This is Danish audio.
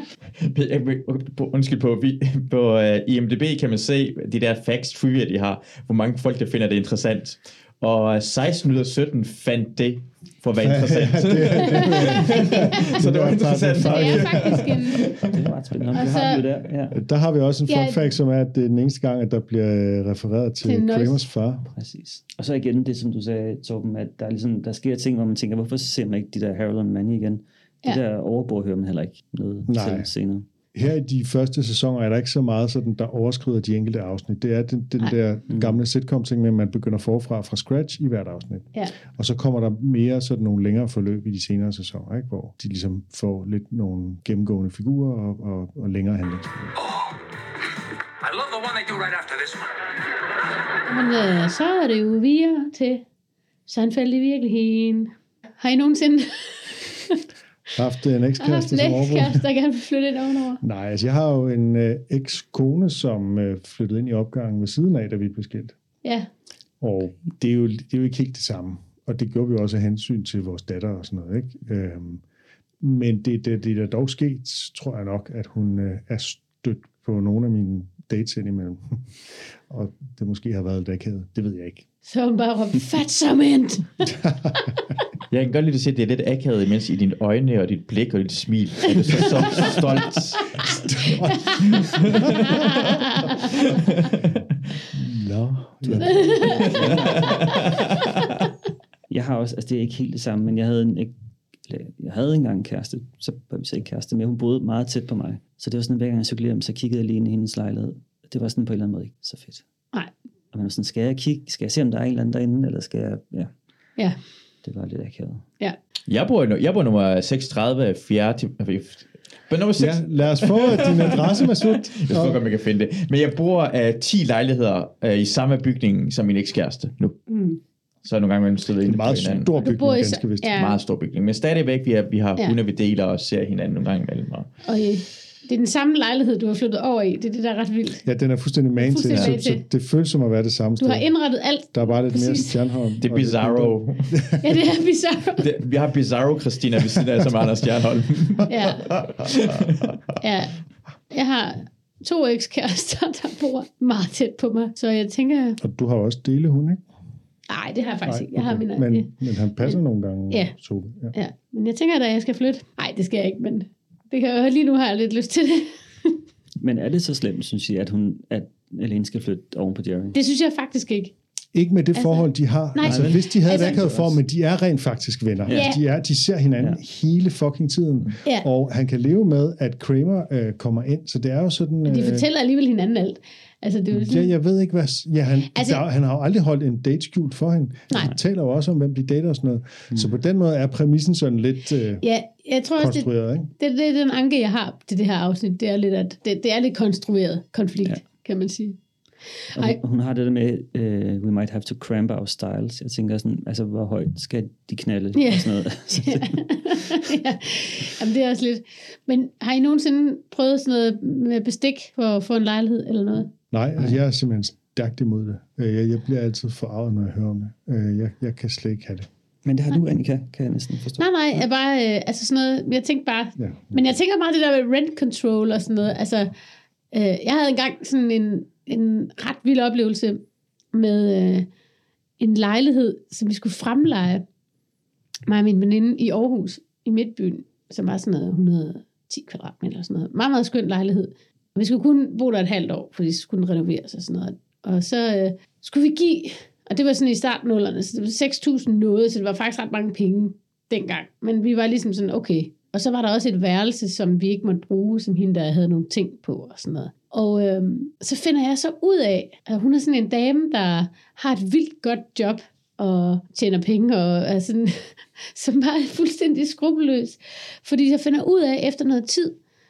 På- Undskyld på, vi- på uh, IMDB kan man se de der facts trivia, de har, hvor mange folk, der finder det interessant. Og 16 ud af 17 fandt det for at være interessant. så det var interessant. Det er faktisk en... Det er ret spændende. Nå, Og Det har så- vi jo der. Ja, Der har vi også en fun Ja. fact, som er, at det er den eneste gang, at der bliver øh, refereret til, Til til Noyes. Kramers far. præcis. Og så igen det, som du sagde, Torben, at der, er ligesom, der sker ting, hvor man tænker, hvorfor ser man ikke de der Harold og Manny igen? De Ja. der overbord hører man heller ikke noget Nej. til senere. Her i de første sæsoner er der ikke så meget, sådan, der overskrider de enkelte afsnit. Det er den, den Nej. der gamle sitcom-ting med, at man begynder forfra fra scratch i hvert afsnit. Ja. Og så kommer der mere sådan nogle længere forløb i de senere sæsoner, ikke? hvor de ligesom får lidt nogle gennemgående figurer og, og, og længere handlingsforløb. I love the one they do right after this one. Men øh, så er det jo videre til Sandfald i virkeligheden. Har I nogensinde Har haft øh, en haft ekskæreste en som overbrug? ekskæreste, der gerne vil flytte ind ovenover? Nej, altså jeg har jo en øh, ekskone, som øh, flyttede ind i opgangen ved siden af, da vi blev skilt. Ja, Og det er, jo, det er jo ikke helt det samme. Og det gjorde vi også af hensyn til vores datter og sådan noget. Ikke? Øhm, men det, det, det er da dog sket, tror jeg nok, at hun øh, er stødt på nogle af mine dates indimellem. og det måske har været lidt akavet. Det ved jeg ikke. så har hun bare råbte, fat som ind! Jeg kan godt lide at se, at det er lidt akavet, imens i dine øjne og dit blik og dit smil, er du så, så stolt. Nå, ja. Jeg har også, altså det er ikke helt det samme, men jeg havde en, ikke- eller jeg havde engang en kæreste, så var vi så ikke kæreste, men hun boede meget tæt på mig. Så det var sådan, hver gang jeg cyklerede hjem, så kiggede jeg lige ind i hendes lejlighed. Det var sådan på en eller anden måde ikke så fedt. Nej. Og man var sådan, skal jeg kigge, skal jeg se, om der er en eller anden derinde, eller skal jeg, ja, Ja, det var lidt akavet. ja. Jeg bor, i nu- jeg bor nummer 36 af 4. til- Men nummer 6, ja, lad os få din adresse, Masud. Jeg tror godt, man kan finde det. Men jeg bor af 10 lejligheder øh, i samme bygning som min ekskæreste nu. Mm. Så er jeg nogle gange mellem sidder Det er inde en meget på hinanden. stor Du bor bygning, i- ganske vist. ja. Meget stor bygning. Men stadigvæk, vi, er, vi har Ja. hunde, vi deler og ser hinanden nogle gange imellem. Og Og øh, det er den samme lejlighed, du har flyttet over i. Det er det, der er ret vildt. Ja, den er fuldstændig man til, Fuldstændig så, magen så til. det føles som at være det samme Du sted. har indrettet alt. Der er bare lidt Præcis. mere Stjernholm. det er og mindre. bizarro. Ja, det er bizarre. Det, vi har bizarro Christina ved siden af, som er Anders Stjernholm. Ja. ja. Jeg har to ekskærester, der bor meget tæt på mig. Så jeg tænker, Og du har også delehund, ikke? nej, det har jeg faktisk Nej, ikke. Altså, Jeg har okay. min men, egen. men han passer nogle gange, Ja. Tove. Ja. Ja, men jeg tænker da, at jeg skal flytte. Nej, det skal jeg ikke, men det kan jeg jo- lige nu har jeg lidt lyst til det. Men er det så slemt, synes jeg, at hun, at Alene skal flytte oven på Jerry? Det synes jeg faktisk ikke. Ikke med det Altså- forhold, de har. Nej. altså, hvis de havde Altså- altså, akavet form, men de er rent faktisk venner. Ja. Altså, de, er, de ser hinanden Ja. hele fucking tiden. Ja. Og han kan leve med, at Kramer øh, kommer ind, så det er jo sådan... De fortæller alligevel hinanden alt. Altså, det er jo Ja, sådan, øh, jeg ved ikke, hvad... Ja, han, altså, Altså- der, han har jo aldrig holdt en date skjult for hende. Nej. De taler jo også om, hvem de dater og sådan noget. Mm. Så på den måde er præmissen sådan lidt øh, ja, jeg tror også, det, konstrueret, ikke? det, det, er den anke, jeg har til det her afsnit. Det er lidt, at det, det er lidt konstrueret konflikt, Ja. ja. kan man sige. Og Ej. hun, hun har det der med, uh, we might have to cramp our styles. Jeg tænker sådan, altså hvor højt skal de knalde? Ja. Og sådan noget. Så det, ja. Jamen, det er også lidt. Men har I nogensinde prøvet sådan noget med bestik for at få en lejlighed eller noget? Nej, altså, jeg er simpelthen stærkt imod det. Øh, Jeg, jeg bliver altid forarvet, når jeg hører om det. Øh, Jeg, jeg kan slet ikke have det. men det har du, Annika, kan jeg næsten forstå. Nej, nej, jeg bare, øh, altså sådan noget, jeg tænkte bare, Ja. Men jeg tænker meget det der med rent control og sådan noget. Altså, øh, jeg havde engang sådan en, en ret vild oplevelse med øh, en lejlighed, som vi skulle fremleje. Mig og min veninde i Aarhus, i Midtbyen, som var sådan noget 110 kvadratmeter eller sådan noget. Meget, meget skøn lejlighed. Og vi skulle kun bo der et halvt år, fordi så skulle den renoveres og sådan noget. Og så øh, skulle vi give, og det var sådan i starten så det var 6.000 noget, så det var faktisk ret mange penge dengang. Men vi var ligesom sådan, okay. Og så var der også et værelse, som vi ikke måtte bruge, som hende, der havde nogle ting på og sådan noget. Og øhm, så finder jeg så ud af, at hun er sådan en dame, der har et vildt godt job og tjener penge og er sådan, som bare er fuldstændig skrupelløs. Fordi jeg finder ud af efter noget tid,